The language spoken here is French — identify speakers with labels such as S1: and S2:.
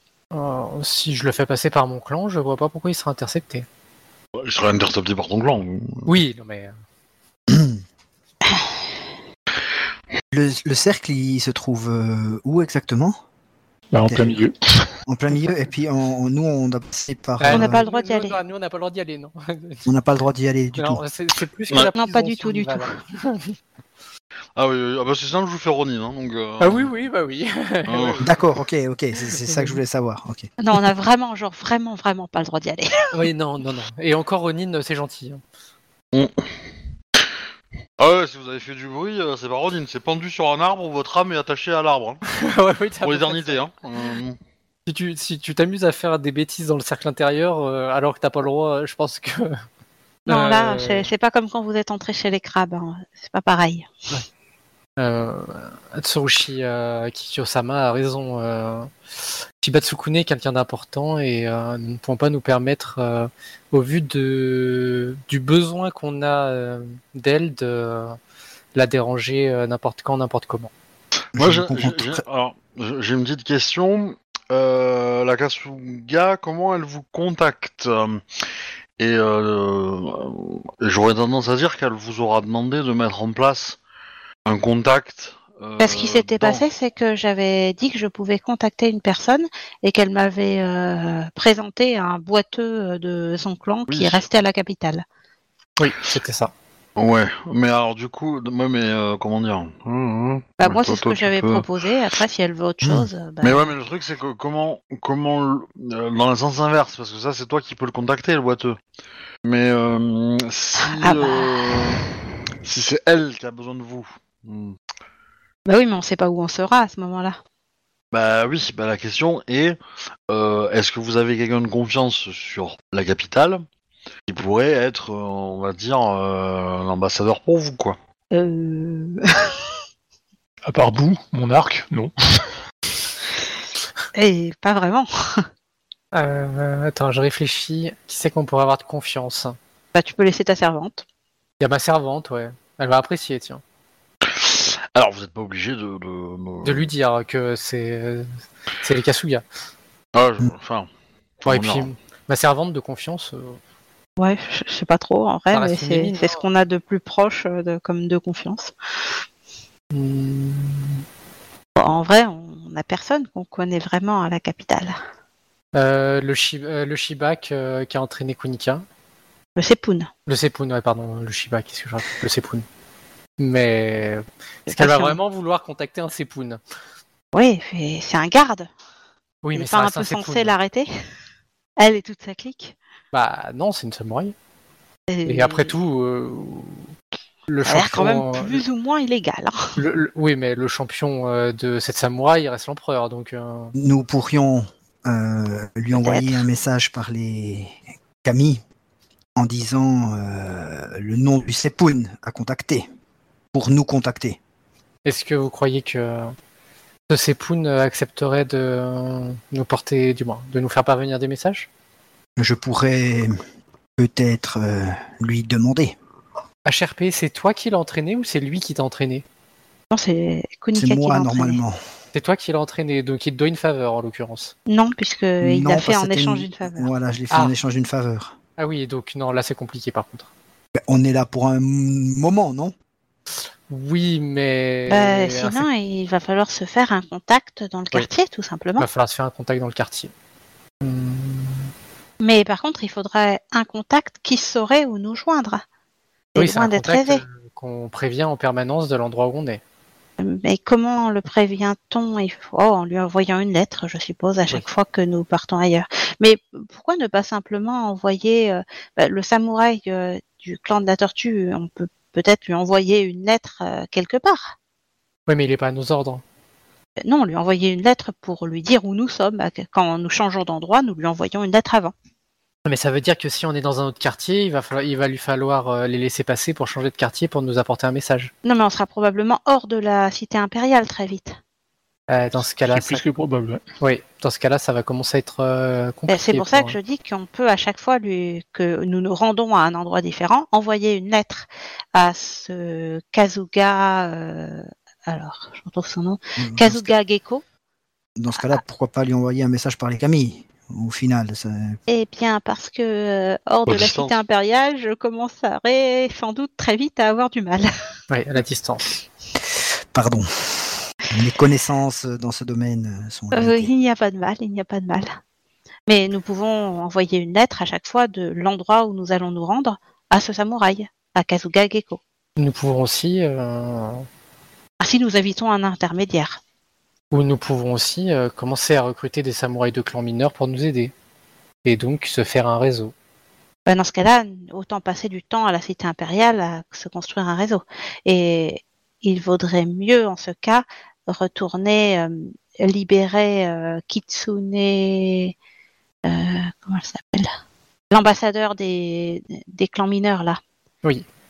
S1: euh, si je le fais passer par mon clan, je vois pas pourquoi il sera intercepté.
S2: Il sera intercepté par ton clan.
S1: Oui, non mais.
S3: le, le cercle, il se trouve euh, où exactement
S4: Bah, en
S3: Ok.
S4: plein milieu.
S3: En plein milieu. Et puis, en- en- nous, on a passé par.
S5: On n'a
S3: euh,
S5: pas le droit d'y
S1: Nous,
S5: aller.
S1: non, Nous, on n'a pas le droit d'y aller, non.
S3: on n'a pas le droit d'y aller du
S1: Non,
S3: tout.
S1: c'est c'est plus que
S2: Ouais.
S1: la
S5: Non, pas
S1: prison,
S5: du
S1: si
S5: tout,
S1: on y
S5: du
S1: va,
S5: tout.
S1: là.
S2: Ah oui, oui, ah bah c'est simple, je vous fais Ronin. hein, donc, euh,
S1: Ah oui, oui, bah oui.
S2: Ah ouais.
S3: D'accord, ok, ok, c'est c'est ça que je voulais savoir. Ok.
S5: Non, on a vraiment, genre vraiment, vraiment pas le droit d'y aller.
S1: oui, non, non, non. Et encore Ronin, c'est gentil. hein.
S2: Ah ouais, si vous avez fait du bruit, euh, c'est pas Ronin, c'est pendu sur un arbre, votre âme est attachée à l'arbre. hein,
S1: Ouais, oui, t'as
S2: pour
S1: raison.
S2: l'éternité. Hein. Euh,
S1: Si tu si tu t'amuses à faire des bêtises dans le cercle intérieur euh, alors que t'as pas le droit, je pense que.
S5: Non,
S1: Euh,
S5: là, c'est c'est pas comme quand vous êtes entré chez les crabes, hein. c'est pas pareil.
S1: Euh, Tsurushi euh, Kikyo-sama a raison. Euh, Shibatsukune est quelqu'un d'important et euh, nous ne pouvons pas nous permettre, euh, au vu de, du besoin qu'on a euh, d'elle, de la déranger euh, n'importe quand, n'importe comment.
S2: Moi,
S3: Je
S2: j'ai
S3: comprends
S2: j'ai-
S3: tout.
S2: j'ai- alors, j'ai- j'ai une petite question. Euh, la Kasuga, comment elle vous contacte Euh, Et euh, euh, j'aurais tendance à dire qu'elle vous aura demandé de mettre en place un contact. euh,
S5: Parce qu'il s'était
S2: dans-
S5: passé, c'est que j'avais dit que je pouvais contacter une personne et qu'elle m'avait euh, présenté un boiteux euh, de son clan
S2: Oui.
S5: qui est resté à la capitale.
S1: Oui, c'était ça.
S2: Ouais, mais alors du coup, d- ouais, mais euh, comment dire Hum, hum.
S5: Bah,
S2: Mais
S5: moi,
S2: toi,
S5: c'est ce
S2: toi,
S5: que
S2: tu
S5: j'avais
S2: peux-
S5: proposé. Après, si elle veut autre
S3: Hmm.
S5: chose, euh, bah,
S2: Mais ouais, mais le truc c'est que comment, comment, le- euh, dans le sens inverse, parce que ça c'est toi qui peux le contacter, le boiteux. Mais euh, si,
S5: Ah bah.
S2: euh, si c'est elle qui a besoin de vous, hmm.
S5: bah oui, mais on sait pas où on sera à ce moment-là.
S2: bah oui, bah la question est, euh, est-ce que vous avez quelqu'un de confiance sur la capitale qui pourrait être, euh, on va dire, euh, l'ambassadeur pour vous quoi
S5: Euh,
S4: À part bout, mon arc, non.
S5: Et pas vraiment.
S1: Euh, attends, je réfléchis. Qui c'est qu'on pourrait avoir de confiance
S5: Bah, tu peux laisser ta servante.
S1: Il y a ma servante, ouais. Elle va apprécier, tiens.
S2: Alors, vous n'êtes pas obligé de. De,
S1: De lui dire que c'est euh, c'est les Kasuga.
S2: Ah, je- Enfin.
S1: Ouais, et
S2: comment
S1: puis,
S2: dire
S1: ma servante de confiance, euh,
S5: Ouais, je je sais pas trop en vrai,
S1: Ça
S5: mais
S1: reste une
S5: c'est
S1: mine,
S5: c'est
S1: hein.
S5: ce qu'on a de plus proche euh, de, comme de confiance.
S1: hmm,
S5: Bon, en vrai, on n'a personne qu'on connaît vraiment à la capitale.
S1: euh, le, shi, euh, le Shibak euh, qui a entraîné Kunika.
S5: Le Sepoun.
S1: Le Sepun, ouais, pardon, le Shibak, qu'est-ce que je raconte Le Sepun. Mais est-ce
S5: C'est
S1: qu'elle va
S5: pas sûr.
S1: vraiment vouloir contacter un Sepun
S5: Oui, mais c'est un garde.
S1: Oui,
S5: Il
S1: mais
S5: est
S1: ça
S5: pas un
S1: reste
S5: peu
S1: Sepun.
S5: censé l'arrêter. Elle et toute sa clique.
S1: Bah non, c'est une samouraï.
S5: Et,
S1: Et après tout, euh, le
S5: ça a l'air
S1: champion.
S5: quand même
S1: euh,
S5: plus ou moins illégal. hein.
S1: le- le- oui, mais le champion euh, de cette samouraï il reste l'empereur, donc. euh,
S3: Nous pourrions euh, lui envoyer un message par les Camille en disant euh, le nom du Sepoun à contacter, pour nous contacter.
S1: Est-ce que vous croyez que euh, ce Sepoun euh, accepterait de euh, nous porter, du moins, de nous faire parvenir des messages
S3: Je pourrais peut-être euh, lui demander.
S1: HRP, c'est toi qui l'as entraîné ou c'est lui qui t'a entraîné
S5: Non, c'est hein, Kunika
S3: C'est
S5: qui
S3: moi
S5: l'a entraîné.
S3: normalement.
S1: C'est toi qui l'as entraîné, donc il te doit une faveur en l'occurrence.
S5: Non, puisque il a
S3: Non,
S5: fait
S3: parce
S5: en
S3: que c'était
S5: échange
S3: une-
S5: une faveur.
S3: Voilà, je l'ai fait
S1: Ah.
S3: en échange d'une faveur.
S1: Ah oui, donc non, là c'est compliqué par contre.
S3: Ben, On est là pour un moment, non
S1: Oui, mais.
S5: Euh,
S1: Ah, c'est-
S5: sinon, il va falloir se faire un contact dans le quartier, tout
S1: il
S5: simplement.
S1: va falloir se faire un contact dans le quartier. Hmm,
S5: Mais par contre, il faudrait un contact qui saurait où nous joindre. C'est
S1: Oui, c'est
S5: loin
S1: un
S5: d'être
S1: contact
S5: rêvé.
S1: euh, qu'on prévient en permanence de l'endroit où on est.
S5: Mais comment le prévient-on Il faut- oh, En lui envoyant une lettre, je suppose, à chaque fois que nous partons ailleurs. Mais pourquoi ne pas simplement envoyer euh, bah, le samouraï euh, du clan de la tortue On peut peut-être lui envoyer une lettre euh, quelque part.
S1: Oui, mais il n'est pas à nos ordres.
S5: Euh, Non, lui envoyer une lettre pour lui dire où nous sommes. à- Quand nous changeons d'endroit, nous lui envoyons une lettre avant.
S1: Mais ça veut dire que si on est dans un autre quartier, il va, falloir- il va lui falloir euh, les laisser passer pour changer de quartier pour nous apporter un message.
S5: Non, mais on sera probablement hors de la cité impériale très vite.
S1: Euh, dans ce cas-là,
S4: C'est
S1: ça...
S4: plus que probable. ouais.
S1: Oui, dans ce cas-là, ça va commencer à être euh,
S5: Ben,
S1: compliqué.
S5: C'est pour ça que je dis qu'on peut à chaque fois lui, que nous nous rendons à un endroit différent, envoyer une lettre à ce Kazuga. euh, alors, je retrouve son nom.
S3: Dans ce
S5: Kazuga Gecko.
S3: Dans ce cas-là, pourquoi pas lui envoyer un message par les Camille Au final, ça-
S5: Eh bien, parce que euh, hors
S2: Aux
S5: de la
S2: distances.
S5: cité impériale, je commencerai sans doute très vite à avoir du mal.
S1: Oui, à la distance.
S3: pardon. Mes connaissances dans ce domaine sont
S5: Euh,
S3: limitées.
S5: il n'y a pas de mal, il n'y a pas de mal. Mais nous pouvons envoyer une lettre à chaque fois de l'endroit où nous allons nous rendre à ce samouraï, à Kazuga Gecko.
S1: Nous pouvons aussi, euh,
S5: Ainsi, nous invitons un intermédiaire.
S1: ou nous pouvons aussi euh, commencer à recruter des samouraïs de clan mineur pour nous aider, et donc se faire un réseau.
S5: Ben, dans ce cas-là, autant passer du temps à la cité impériale à se construire un réseau. Et il vaudrait mieux, en ce cas, retourner euh, libérer euh, Kitsune, euh, comment elle s'appelle L'ambassadeur des, des clans mineurs, là.
S1: Oui.